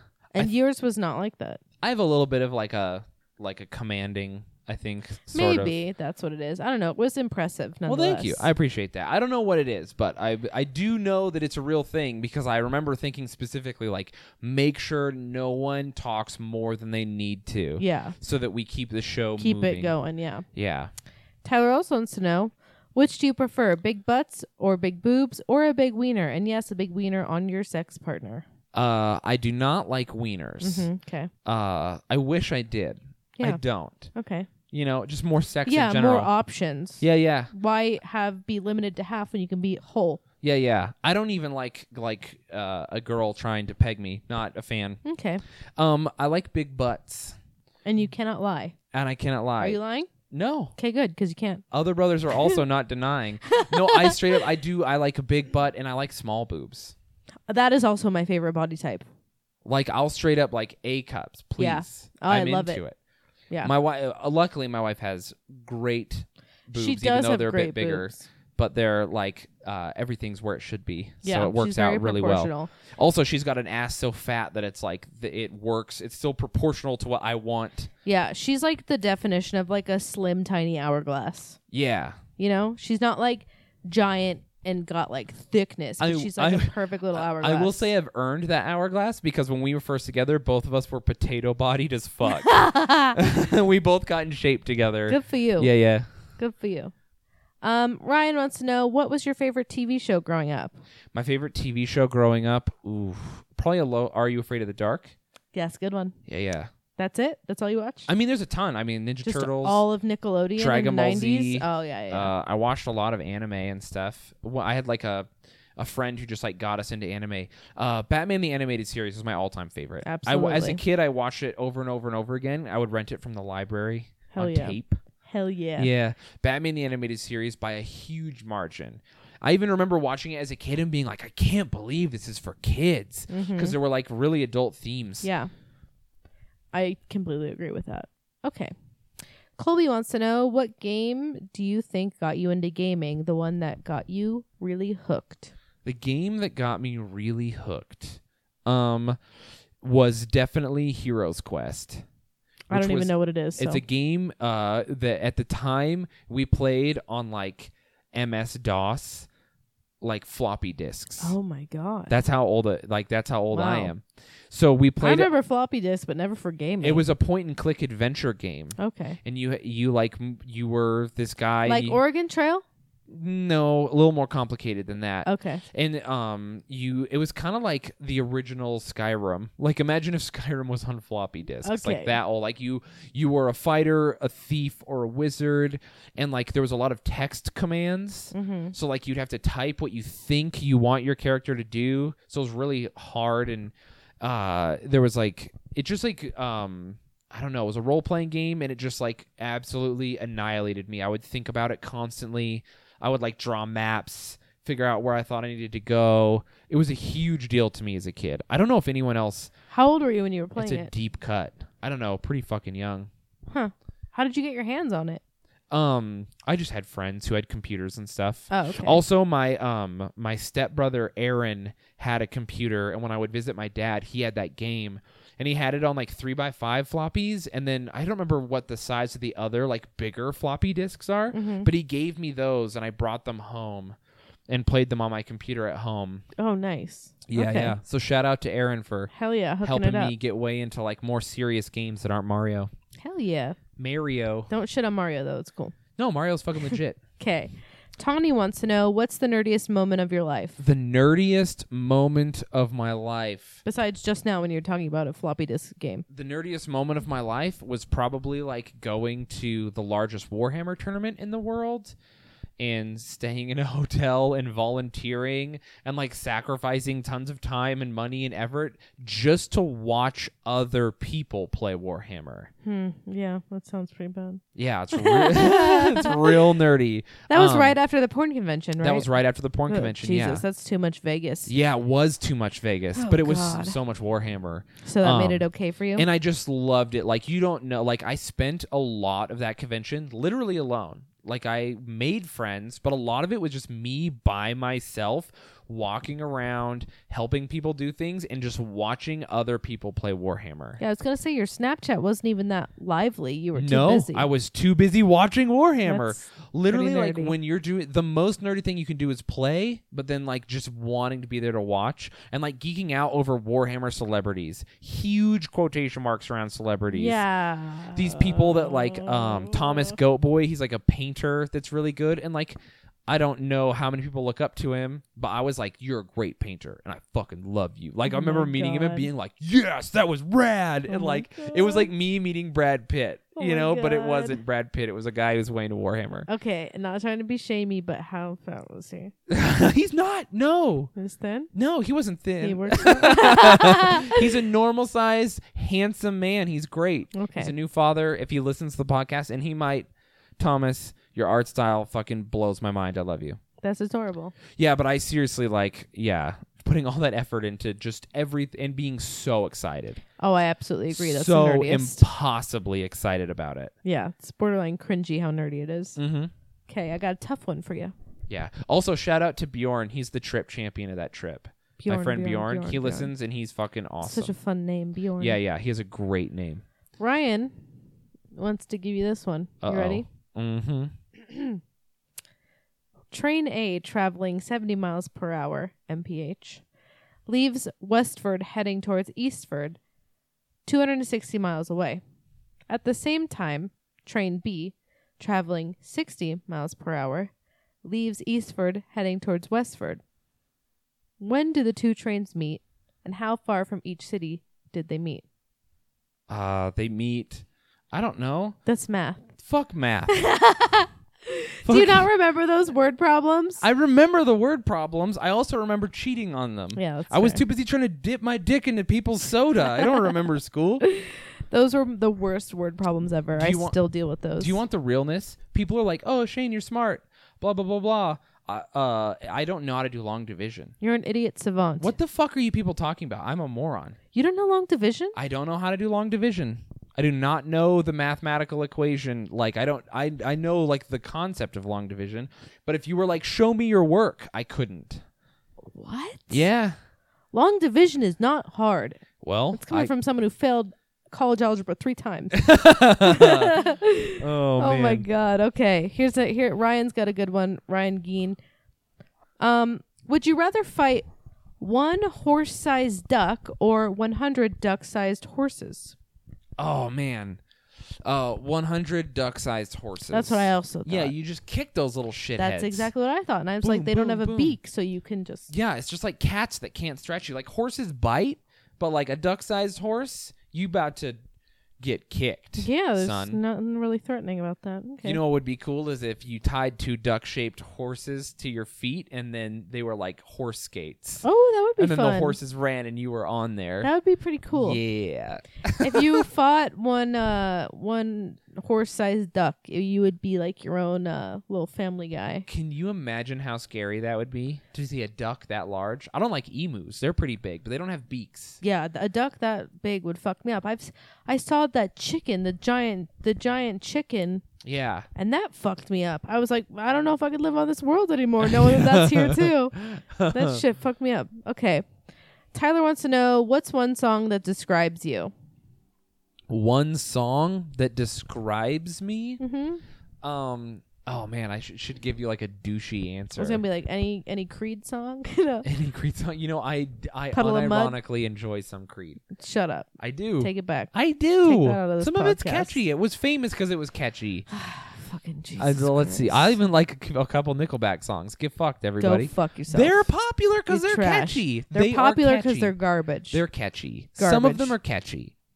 and yours was not like that I have a little bit of like a like a commanding. I think sort of. maybe that's what it is i don't know it was impressive Well, nonetheless. thank you. I appreciate that. I don't know what it is, but I I do know that it's a real thing because I remember thinking specifically like make sure no one talks more than they need to. yeah so that we keep the show keep it moving. going yeah Yeah. Tyler also wants to know which do you prefer, big butts or big boobs or a big wiener? And yes, a big wiener on your sex partner. Uh, I do not like wieners. Okay. Uh, I wish I did. I Mm-hmm. Yeah. don't. Okay. You know, just more sex in yeah, general. more options. yeah, yeah, Why have be limited to half when you can be whole? yeah, yeah. I don't even like like uh, a girl trying to peg me. Not a fan. Okay. Um, I like big butts, And you cannot lie. and I cannot lie. Are you lying? no, Okay, good, because you can't. other brothers are also not denying. No, I straight up, I do. I like a big butt, and I like small boobs. That is also my favorite body type. Like I'll straight up like A cups, please. Yeah. Oh, I I'm love into it. Yeah. My wife. Uh, luckily, my wife has great boobs, she even does though have they're a great bit bigger. boobs. But they're like uh, everything's where it should be, Yeah, so it works she's very out really well. proportional. Also, she's got an ass so fat that it's like th- it works. It's still proportional to what I want. Yeah, she's like the definition of like a slim, tiny hourglass. Yeah, You know, she's not like giant and got like thickness, but I- she's like a I- perfect little hourglass. I will say I've earned that hourglass because when we were first together, both of us were potato bodied as fuck. we both got in shape together. good for you. Yeah, yeah. Good for you. Um, Ryan wants to know what was your favorite TV show growing up? My favorite TV show growing up, ooh, probably a low. Are you afraid of the dark? Yes, good one. Yeah, yeah. That's it. That's all you watched. I mean, there's a ton. I mean, Ninja Just Turtles. all of Nickelodeon Dragon in the Ball 90s. Z, oh yeah, yeah. uh, I watched a lot of anime and stuff. Well, I had like a a friend who just like got us into anime. Uh, Batman the animated series was my all time favorite. I w- as Absolutely. a kid, I watched it over and over and over again. I would rent it from the library Hell on yeah. tape. Hell yeah. Yeah. Batman the Animated Series by a huge margin. I even remember watching it as a kid and being like, I can't believe this is for kids. Because there were like really adult themes. Mm-hmm. Yeah. I completely agree with that. Okay. Colby wants to know what game do you think got you into gaming? The one that got you really hooked. The game that got me really hooked um, was definitely Heroes Quest. I which don't even was- know what it is. It's so. a game uh, that at the time we played on like MS DOS, like floppy disks. oh my god. That's how old, it- like that's how old I Wow. am. So we I played. it- remember floppy disk, but never for gaming. It was a point and click adventure game, okay. and you you like m- you were this guy. like you- Oregon Trail. no, a little more complicated than that. Okay. And um, you it was kind of like the original Skyrim. Like imagine if Skyrim was on floppy disks, Okay. like that old. Like you you were a fighter, a thief, or a wizard, and like there was a lot of text commands. Mm-hmm. So like you'd have to type what you think you want your character to do. So it was really hard and uh there was like it just like um I don't know, it was a role playing game and it just like absolutely annihilated me. I would think about it constantly. I would like draw maps, figure out where I thought I needed to go. It was a huge deal to me as a kid. I don't know if anyone else How old were you when you were it's playing a it? deep cut. I don't know, pretty fucking young. huh. How did you get your hands on it? Um I just had friends who had computers and stuff. Oh, okay. Also, my um my stepbrother Aaron had a computer, and when I would visit my dad, he had that game, and he had it on like three by five floppies, and then I don't remember what the size of the other like bigger floppy disks are, Mhm. but he gave me those, and I brought them home, and played them on my computer at home. oh, nice. Okay. So shout out to Aaron for Hell yeah, hooking helping it up. me get way into like more serious games that aren't Mario. Hell yeah. Mario. Don't shit on Mario though. It's cool. No, Mario's fucking legit. Okay. Tawny wants to know what's the nerdiest moment of your life the nerdiest moment of my life. besides just now when you're talking about a floppy disk game. the nerdiest moment of my life was probably like going to the largest Warhammer tournament in the world and staying in a hotel and volunteering and like sacrificing tons of time and money and effort just to watch other people play Warhammer. Hmm. Yeah, that sounds pretty bad. Yeah, it's, re- it's real nerdy. That was Um, right after the porn convention, right? That was right after the porn Ugh, convention. Jesus, yeah. that's too much Vegas. yeah, it was too much Vegas, Oh, but it was God. so much Warhammer. So that made Um, it okay for you. And I just loved it. Like you don't know. Like I spent a lot of that convention literally alone. Like I made friends, but a lot of it was just me by myself walking around, helping people do things and just watching other people play Warhammer. yeah, I was gonna say your Snapchat wasn't even that lively. You were too no, busy. I was too busy watching Warhammer. That's Literally pretty like nerdy. when you're doing the most nerdy thing you can do is play, but then like just wanting to be there to watch and like geeking out over Warhammer celebrities. Huge quotation marks around celebrities. Yeah. Oh, these people that like um Thomas Goatboy, he's like a painter that's really good and like I don't know how many people look up to him, but I was like, "You're a great painter, and I fucking love you." Like I Oh my remember meeting him God. and being like, "Yes, that was rad," Oh and my like it was God. like me meeting Brad Pitt, Oh you my know, but it God. wasn't Brad Pitt. It was a guy who's way into Warhammer. Okay, not trying to be shamey, but how fat was he? he's not. No, This then? no, he wasn't thin. He works. he's a normal sized, handsome man. He's great. Okay. He's a new father. If he listens to the podcast, and he might, Thomas, your art style fucking blows my mind. I love you. That's adorable. Yeah, but I seriously like, yeah, putting all that effort into just everything and being so excited. Oh, I absolutely agree. That's so the nerdiest. impossibly excited about it. yeah, it's borderline cringy how nerdy it is. Mm-hmm. Okay, I got a tough one for you. Yeah. Also, shout out to Bjorn. He's the trip champion of that trip. My Bjorn, friend Bjorn, Bjorn. Bjorn, he Bjorn. listens and he's fucking awesome. Such a fun name, Bjorn. yeah, yeah. He has a great name. Ryan wants to give you this one. You ready? Mm-hmm. Train A traveling 70 miles per hour (mph) leaves Westford heading towards Eastford, 260 miles away. At the same time, train B traveling 60 miles per hour leaves Eastford heading towards Westford. When do the two trains meet and how far from each city did they meet? Uh, they meet. I don't know. That's math. Fuck math. Do you not remember those word problems? I remember the word problems. I also remember cheating on them. Yeah, that's I was fair. too busy trying to dip my dick into people's soda. I don't remember school. Those were the worst word problems ever. Do I you want- still deal with those. Do you want the realness? People are like, "Oh, Shane, you're smart." Blah blah blah blah. Uh, uh, I don't know how to do long division. You're an idiot savant. What the fuck are you people talking about? I'm a moron. You don't know long division? I don't know how to do long division. I do not know the mathematical equation. Like I don't I I know like the concept of long division, but if you were like show me your work, I couldn't. What? Yeah. Long division is not hard. Well, It's coming I- from someone who failed college algebra three times. Oh, oh man. my god. Okay. Here's a here Ryan's got a good one. Ryan Geen. Um, would you rather fight one horse-sized duck or 100 duck-sized horses? oh man. Uh 100 duck-sized horses. That's what I also thought. Yeah, you just kick those little shitheads. That's exactly what I thought. And I was Boom, like they boom, don't have boom. a beak so you can just Yeah, it's just like cats that can't stretch you. Like horses bite, but like a duck-sized horse, you about to get kicked. Yeah, there's son. nothing really threatening about that. Okay. You know what would be cool is if you tied two duck shaped horses to your feet and then they were like horse skates. Oh, that would be and then fun. the horses ran and you were on there. That would be pretty cool. Yeah. if you fought one uh one horse-sized duck, you would be like your own uh little family guy. Can you imagine how scary that would be to see a duck that large? I don't like emus. They're pretty big, but they don't have beaks. Yeah, th- a duck that big would fuck me up. I've s- I saw that chicken, the giant the giant chicken, Yeah. and that fucked me up. I was like, I don't know if I could live on this world anymore knowing that that's here too. That shit fucked me up. Okay. Tyler wants to know what's one song that describes you? One song that describes me. Mhm. Um. Oh man, I should should give you like a douchey answer. I was gonna be like any any Creed song. No. Any Creed song? You know, I I Puddle of Mud? unironically enjoy some Creed. Shut up. I do. Take it back. I do. Take that out of this Some of it's podcast. catchy. It was famous because it was catchy. Fucking Jesus. I, let's see. Christ. I even like a, c- a couple Nickelback songs. Get fucked, everybody. Go fuck yourself. they're popular because You're they're trash. catchy. They're They are popular catchy. they're garbage. they're catchy. Some of Garbage. them are catchy.